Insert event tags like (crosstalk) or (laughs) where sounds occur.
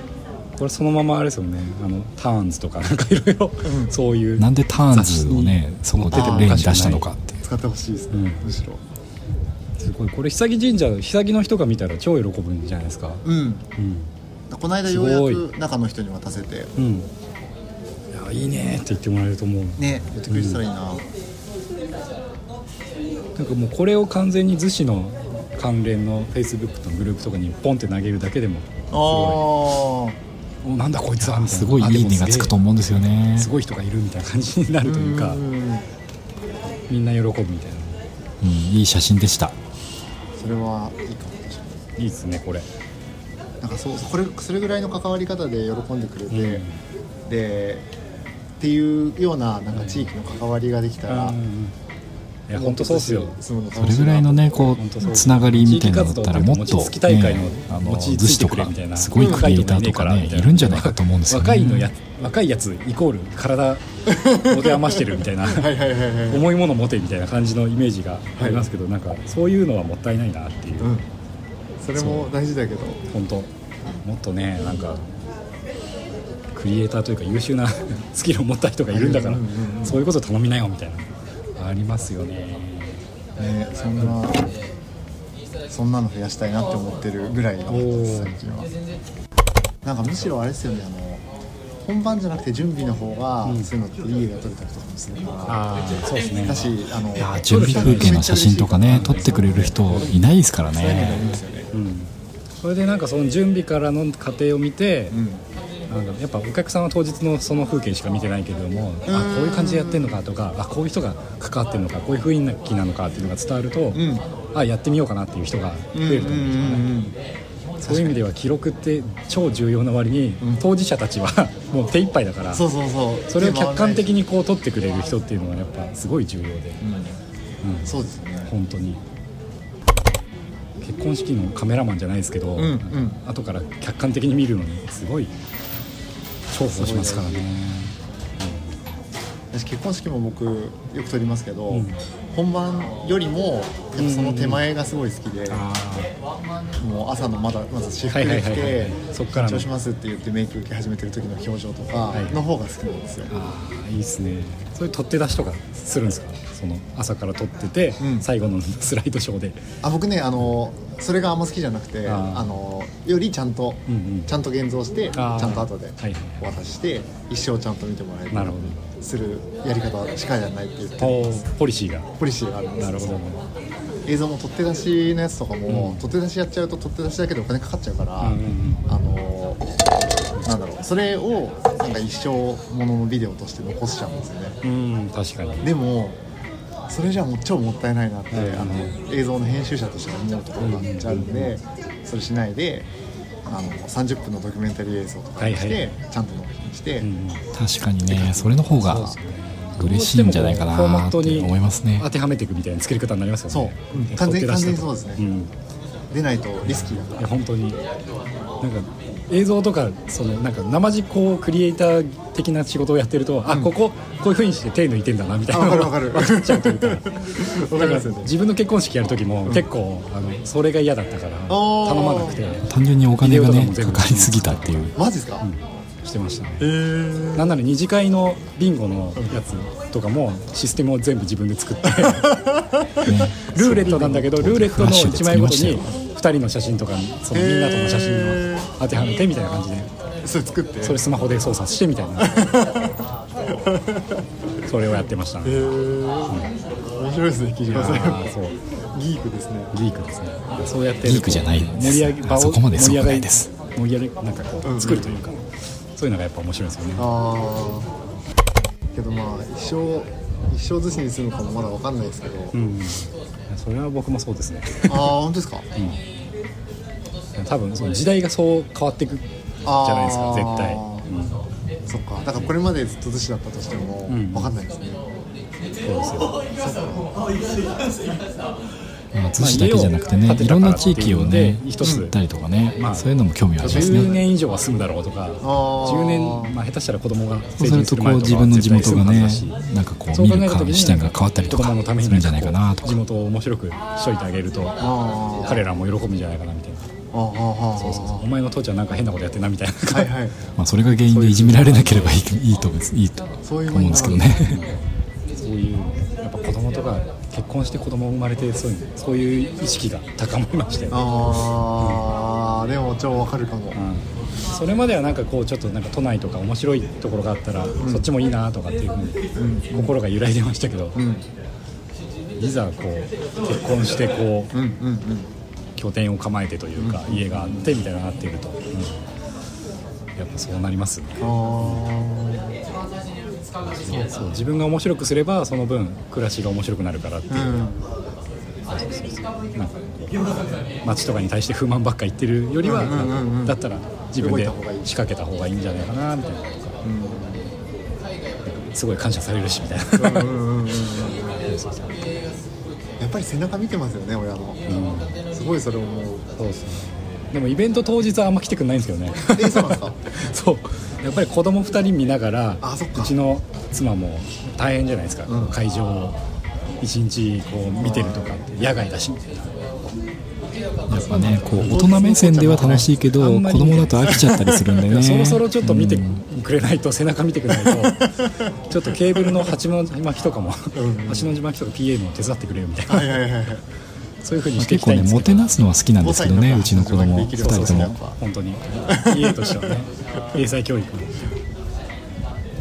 これそのままあれですよね。あのターンズとかなんかいろいろ。そういう。なんでターンズをねそこで出ても例に出したのかって使ってほしいですね、うん。むしろ。すごい。これ久木神社久木の人が見たら超喜ぶんじゃないですか。うん。うん。この間ようやく中の人に渡せて。うん。いやいいねって言ってもらえると思う。ね言ってくれてたらいいな、なんかもうこれを完全に逗子の関連のフェイスブックのグループとかにポンって投げるだけでもああおなんだこいつはみたいな。すごいいいねがつくと思うんですよね。すごい人がいるみたいな感じになるというかんみんな喜ぶみたいな。うんいい写真でした。それはいいかも確かにい。いですねこれ。なんかそうこれそれぐらいの関わり方で喜んでくれて、でっていうようななんか地域の関わりができたら、うんいや本当そうっすよ。そそれぐらいのねこうう。つながりみたいなのだったらもっと、ね、あの餅ついて逗子とかくれみたいな。すごいクリエイターとかねいるんじゃないかと思うんですよね。若いのや若いやつイコール体持て余してるみたいな (laughs) はいはいはいはい、重いもの持てみたいな感じのイメージがありますけど、なんかそういうのはもったいないなっていう、うん、それも大事だけど。本当。もっとねなんかクリエイターというか優秀な (laughs) スキルを持った人がいるんだから、そういうこと頼みなよみたいなありますよね。ねそんなそんなの増やしたいなって思ってるぐらいの最近は。なんかむしろあれですよねあの本番じゃなくて準備の方が、そういうのっていい映画撮れたりとかもするから。あそうですね。だしあのいや準備風景の写真とか。ね撮ってくれる人いないですからね。うん。それでなんかその準備からの過程を見て、うんなんかやっぱお客さんは当日のその風景しか見てないけれどもあこういう感じでやってるのかとかあこういう人が関わってるのかこういう雰囲気なのかっていうのが伝わると、ん。あやってみようかなっていう人が増えると思うんですよね、そういう意味では記録って超重要な割に、当事者たちは (laughs) もう手一杯だからそうそうそう。それを客観的に、にこう撮ってくれる人っていうのはやっぱすごい重要で、うん。そうですよね。本当に。結婚式のカメラマンじゃないですけど、んうん。後から客観的に見るのにすごい重宝しますからね私結婚式も僕よく撮りますけど、うん。本番よりもやっぱその手前がすごい好きで、あもう朝のまだまず私服はいはで来いはいはい。てそっからの。緊張しますって言ってメイク受け始めてる時の表情とかはい。の方が好きなんですよ、あーいいですね。そういう取って出しとかするんですか？その朝から撮ってて、うん。最後のスライドショーで。あ僕ねあのそれがあんま好きじゃなくてあのよりちゃんと、うんうん。ちゃんと現像してちゃんと後ではいお渡しして一生ちゃんと見てもらえるなるほするやり方しかやらないって言ってポリシーが。ポリシーがあるんです。なるほど。映像も取って出しのやつとかも、うん。取って出しやっちゃうと取って出しだけでお金かかっちゃうから、うんうんうん。あのなんだろうそれをなんか一生もののビデオとして残しちゃうんですよね。うん確かに。でもそれじゃもう超もったいないなって、うんあの映像の編集者として思うところがめっちゃあるんで、それしないであの30分のドキュメンタリー映像とかにして、はいはい。ちゃんと納品して、うん確かにねそれの方が嬉しいんじゃないかなフォーマットにって思いますね当てはめていくみたいな作り方になりますよね。そう。うん。完全にそうですね。ん出ないとリスキーだから。本当に。なんか映像とかそのなんか生実行クリエイター的な仕事をやってると、あこここういうふうにして手抜いてんだなみたいな。のがあわかる。わかる。分かっちゃうというかわか自分の結婚式やる時も結構あのそれが嫌だったからー。頼まなくて。単純にお金がねかかかりすぎたっていう。マジですか、してましたね。へえなんなら二次会のビンゴのやつとかもシステムを全部自分で作って。ね (laughs) (laughs) ルーレットなんだけどルーレットの1枚ごとにフラッシュで作りま2人の写真とかそのみんなとの写真を当てはめてみたいな感じで。それ作って？それスマホで操作してみたいな。(laughs) それをやってましたね。へえ面白いですね木島さんあーそう。ギークですね。ギークですね。そうやってギークじゃないです。盛り上げ場をそこまで盛り上がりそうないです。盛り上げなんかこう作るというか、そういうのがやっぱ面白いですよね。ああけどまあ一生一生寿司にするのかもまだわかんないですけど、うん。それは僕もそうですね。ああ本当ですか？多分その時代がそう変わっていくじゃないですか絶対、そっか。だからこれまでずっと寿司だったとしてもん。わかんないですね、そうですよ (laughs) まあ、寿司だけじゃなくてね、いろんな地域をね一ったりとかね、まあそういうのも興味あります10ね年以上は住むだろうとかー。10年、まあ、下手したら子供がそうするとこう自分の地元がねなんかこうそう見る視点が変わったりとか子供のためにするんじゃないかなとか。地元を面白くしといてあげると彼らも喜ぶんじゃないかなみたいな。そうそうそう。お前の父ちゃんなんか変なことやってんなみたいな。はいはい。まあ、それが原因でいじめられなければいいいいといいとそういう思うんですけどねそういうやっぱ子供とか結婚して子供生まれてそういうそういう意識が高まりましたよね。ああでも超わかるかも。うん。それまではなんかこうちょっとなんか都内とか面白いところがあったら、そっちもいいなとかっていうふうに心が揺らいでましたけど、うん。いざこう結婚してこううんうんうん。拠点を構えてというか、家があってみたいななっていると、うん。やっぱそうなりますね。あそう自分が面白くすればその分暮らしが面白くなるからっていう。あうん。なんか街とかに対して不満ばっか言ってるよりは、うんうんうんうん。だったら自分で仕掛けた方がいいんじゃないかなみたいな。のとか、すごい感謝されるしみたいな、うんうんうんうんやっぱり背中見てますよね親のすごいそれ思う。そうですねでもイベント当日はあんま来てくんないんですよね。えそうなんですか？(laughs) そう。やっぱり子供2人見ながらあそっか。うちの妻も大変じゃないですか、うん。会場を一日こう見てるとかって野外だしみたいな。やっぱねこう大人目線では楽しいけど子あんまりね供だと飽きちゃったりするんでね。(laughs) そろそろちょっと見てうん。くれないと、背中見てくれないと (laughs) ちょっとケーブルの八の字巻きとかも八の字巻きとか PA も手伝ってくれよみたいな。はいはいはいはいそういうふうにまあしてい結構ねきたいんですけど、もてなすのは好きなんですけどねうちの子供2できる人とも。本当に。家としてはね英才教育